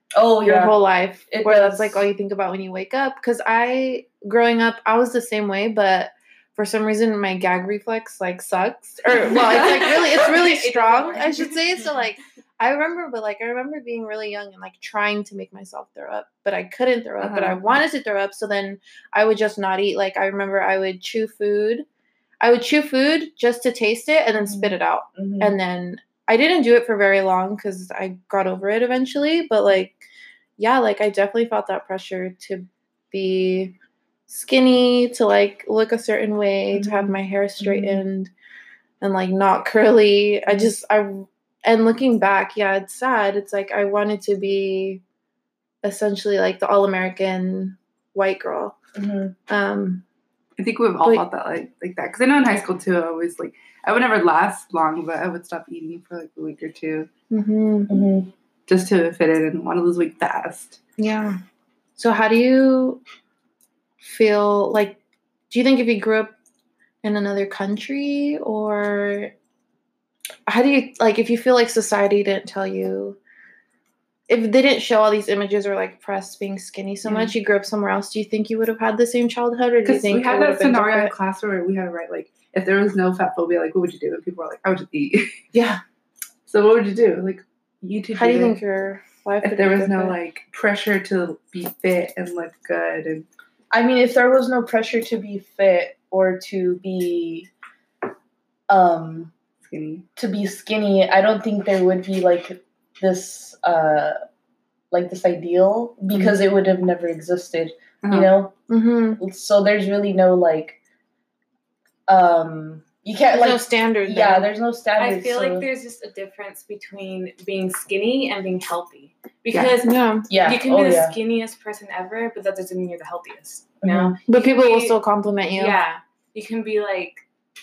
Oh your yeah. whole life. It where that's like all you think about when you wake up. Because I, growing up, I was the same way, but for some reason my gag reflex like sucks. Or well, it's like really, it's really strong. I should say. So like, I remember, but like I remember being really young and like trying to make myself throw up, but I couldn't throw up. But I Uh-huh. wanted to throw up, so then I would just not eat. Like I remember, I would chew food. I would chew food just to taste it and then spit it out Mhm. and then I didn't do it for very long because I got over it eventually. But like, yeah, like I definitely felt that pressure to be skinny, to like look a certain way, to have my hair straightened and like not curly. I just I and looking back, yeah, it's sad. It's like I wanted to be essentially like the all American white girl. Mhm. Um, I think we've all But- felt that like like that because I know in high school too. I always like I would never last long, but I would stop eating for like a week or two mhm. Mhm. just to fit in and want to lose weight fast. Yeah. So how do you feel like do you think if you grew up in another country or how do you like if you feel like society didn't tell you if they didn't show all these images or like press being skinny so Yeah. much, you grew up somewhere else, do you think you would have had the same childhood or do you think we had that scenario in class where we had to write like if there was no fat phobia, like what would you do? And people were like, I would just eat. Yeah. so what would you do? Like you How do you think your life if there was no like pressure to be fit and look good and I mean, if there was no pressure to be fit or to be, um, skinny. to be skinny, I don't think there would be like this, uh, like this ideal because it would have never existed. Uh-huh. You know, Mhm. so there's really no like, um, you can't There's like, no standard yeah, there's no standard. I feel so- like there's just a difference between being skinny and being healthy. Because yeah. yeah, you can oh be the yeah. skinniest person ever, but that doesn't mean you're the healthiest. You know? But people will still compliment you. Yeah. You can be like